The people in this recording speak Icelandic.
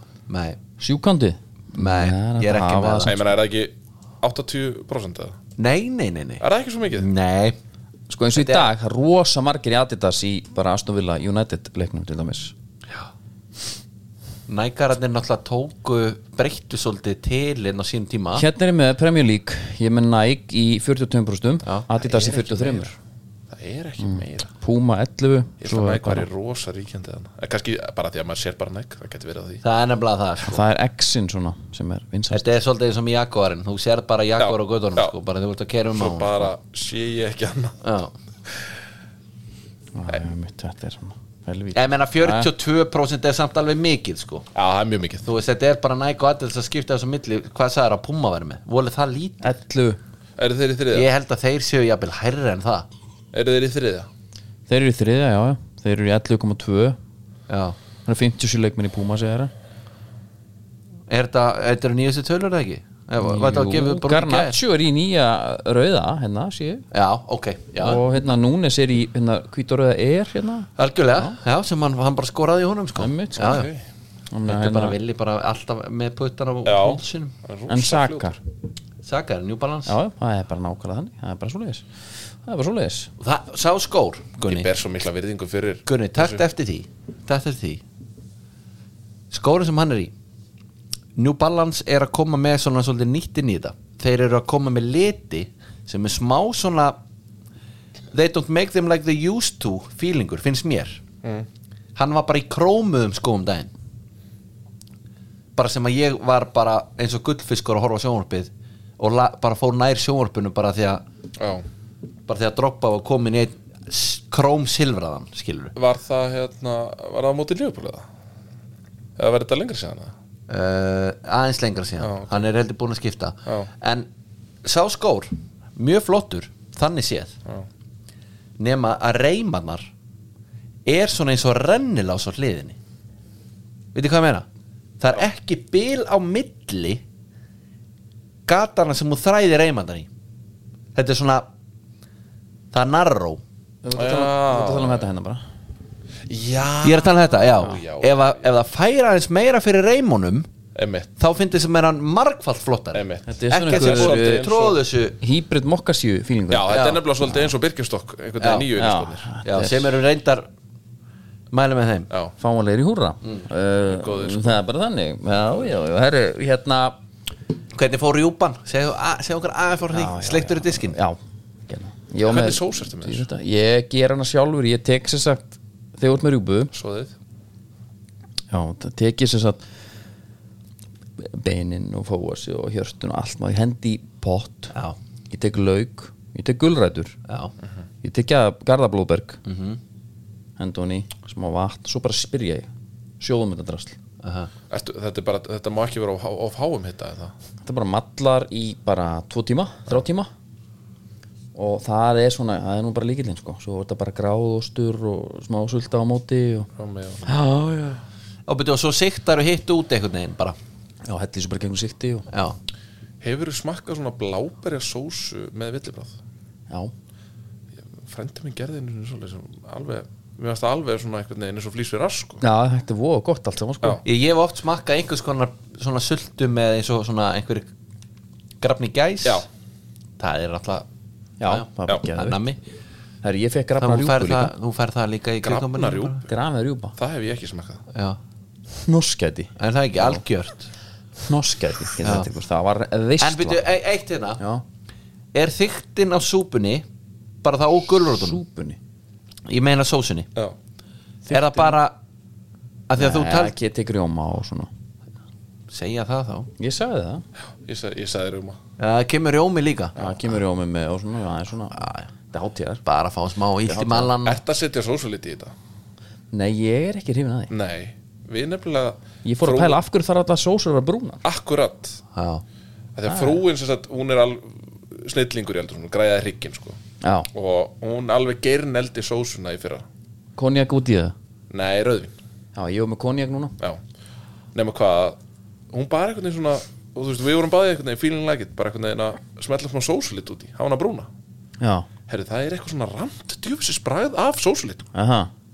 Nei, Sjúkandi nei, Nei, ég er ekki það með var það Nei, ég meina, er það ekki 80% eða? Nei, nei, nei, nei Er það ekki svo mikið? Nei, Sko eins og í Þetta dag, það er rosa margir í Adidas í bara Aston Villa United leiknum til dæmis nægararnir náttúrulega tóku breyttu svolítið tilinn á sínum tíma Hérna er ég með Premier League, ég er með Nike í 42% Já. Adidas í 43 Það er ekki meira Puma 11 Ég svo ætla er að næg var í bara- rosa ríkjandi þann Kannski bara því að maður sér bara næg Það getur verið að því Það er nefnilega það sko. Það er X-in svona sem er vinsast Þetta er svolítið eins og með Jaguarinn Þú sér bara Jaguar Já, á göttunum já. sko, bara þú ert að kera um Svo á honum. bara sé ég ekki annað Já. Þetta er svona helvít Ég meina 42% er samt alveg mikið sko. Já, það er mjög mikið Þú veist, þetta er bara næg og aðeins að skipta þessu á milli Hvað sagði að Puma verið með? Voli það lítið? 11 Eru þeir í þriðja? Ég held að þeir séu jafnvel hærri en það Eru þeir í þriðja? Þeir eru í þriðja, já, já Þeir eru í 11,2 Já Það er 57 leikminn í Puma, segir það Er þetta, þetta eru nýjastu tölur eða ekki? Eða Var þetta að gefa bara í gær? Garnaccio er í nýja rauða, hérna, sé ég Já, ok, já Og hérna Núnes er í, hérna, hvítorauða er, hérna Algjörlega, já, sem hann, hann bara skoraði í honum sko. Einmitt, sko. já, já. Þannig að Þetta er bara hérna- villi bara alltaf með puttan á Já. hólsinum Rosa En fljót. sakar Sakar, New Balance Já, já, það er bara nákvæmlega þannig Það er bara svo leiðis Það er bara svo leiðis Og það, Sá skór, Ég Gunni ber svo mikla virðingu fyrir Gunni, takt eftir því Takt eftir því Skórin sem hann er í New Balance er að koma með svona svolítið nýtt inn í þetta Þeir eru að koma með liti sem er smá svona They don't make them like they used to feelingur, finnst mér Hann var bara í krómuðum skóum daginn bara sem að ég var bara eins og gullfiskur að horfa á sjónvarpið og la, bara fór nær sjónvarpinu bara því að Já bara því að droppa var komin í einn s- krómsilfraðan, skilur Var það hérna Var það á móti Liverpool eða? Eða verður þetta lengra síðan eða? uh, aðeins lengra síðan Já, ok. hann er heldur búin að skipta Já. en sá skór, mjög flottur þannig séð Já. nema að reymanar er svona eins og rennilás á hliðinni veitir hvað ég meina? það er ekki bil á milli gatana sem hún þræði reymanar í þetta er svona það er narró Þú ert að tala- þú ert að tala um þetta hérna bara ég er að tala um þetta, já, Já, já. Ef, að, ef það færa aðeins meira fyrir reymunum Einmitt þá finnst sem er hann margfald flottar Einmitt. ekki Þetta er svona að sé einhver- svolítið tróð þessu Hybrid mokkasjú fílingur Já, Já. þetta sko. er nefnilega svolítið eins og Birkenstock einhvern veginn nýju já. innskotnir já, sem eru reyndar mæli með þeim Já, Fáanlegir í húrra uh, Mm. Góðir, sko. Það er bara þannig Já, já, já, herru, hérna hvernig fór Júban, segðu a- segðu okkur aðeins fór því sleiktur í diskin Já, hérna Ég á með- Hvernig sós ertu með þessu? Í þetta. Ég ger hana sjálfur, ég tek sem sagt Þegar út með rjúbu svo þið Já, það tek ég sem sagt Beinin og fóasi og hjörtun og allt maður Ég hendi í pott Já. Ég tek lauk, ég tek gulrætur já, Ég tek að Garðablóðberg mm Mhm. -hmm. Hendi hún í, smá vatn Svo bara spyrja ég, sjóðum þetta drasl aha. Ertu, þetta, er bara, þetta má ekki vera of, há- of háum hitta eða? þetta bara mallar í bara tvo tíma, þrjá tíma og það er svona, það er nú bara líkillinn sko, svo er þetta bara gráðostur og smá sulta á móti og... Rómi og- já, já og byrju og svo siktar og hitt út einhvern veginn bara, já, hætti þessu bara gegnum sikti og... já, Hefurðu smakkað svona bláberja sósu með villibráð? já, Frendi minn gerði henni svolítið sem alveg Mér varst það alveg svona einhvern veginn eins og flýs við rass sko. já, þetta er voða gott allt saman sko Já. ég, ég hef oft smakkað einhvers konar svona sultu með eins og svona einhverju grafni gæs Já. það er alltaf Já, það er bara það geðveikt. er nammi Herri, ég fekk grafna þannig rjúpa hún fær líka það, hún fær það líka í kringum Grafna rjúp, grafna rjúpa, það hef ég ekki smakkað já, hnoskæti en það er ekki algjört hnoskæti, það var en veistla byrju, e- eitt hérna já, er þyktin á súpunni bara það og gulrótunum súpunni ég meina sósunni Já, er það bara að því að þú Nei, talt ekki ég tek rjóma og svona segja það þá ég sagði það, ég, sa, ég sagði um rúma það kemur rjómi líka það kemur rjómi með og svona, já, það er svona þetta hátíðar bara að fá smá ílt í Mm. mallan Ertu að setja sósu liti í þetta? Nei, ég er ekki hrifin að því Nei, við nefnilega Ég fór að frú- pæla af hverju þarf alltaf sósur að vera brúnar Akkurat, Já. Af því að frúin sem sagt, hún er al, snillingur í eldur, hún græðaði hrygginn sko. Já, og hún alveg geirneldi sósuna í fyrra konjak út í það Nei, rauðvin Já, ég var með konjak núna Já, nema hvað Hún bara einhvern veginn svona og þú veist, við vorum báðið einhvern veginn feeling like it bara einhvern veginn að smetla smá sósulit út í hafa hana brúna Já, Herri, það er eitthvað svona ramt djúfisins bragð af sósulit aha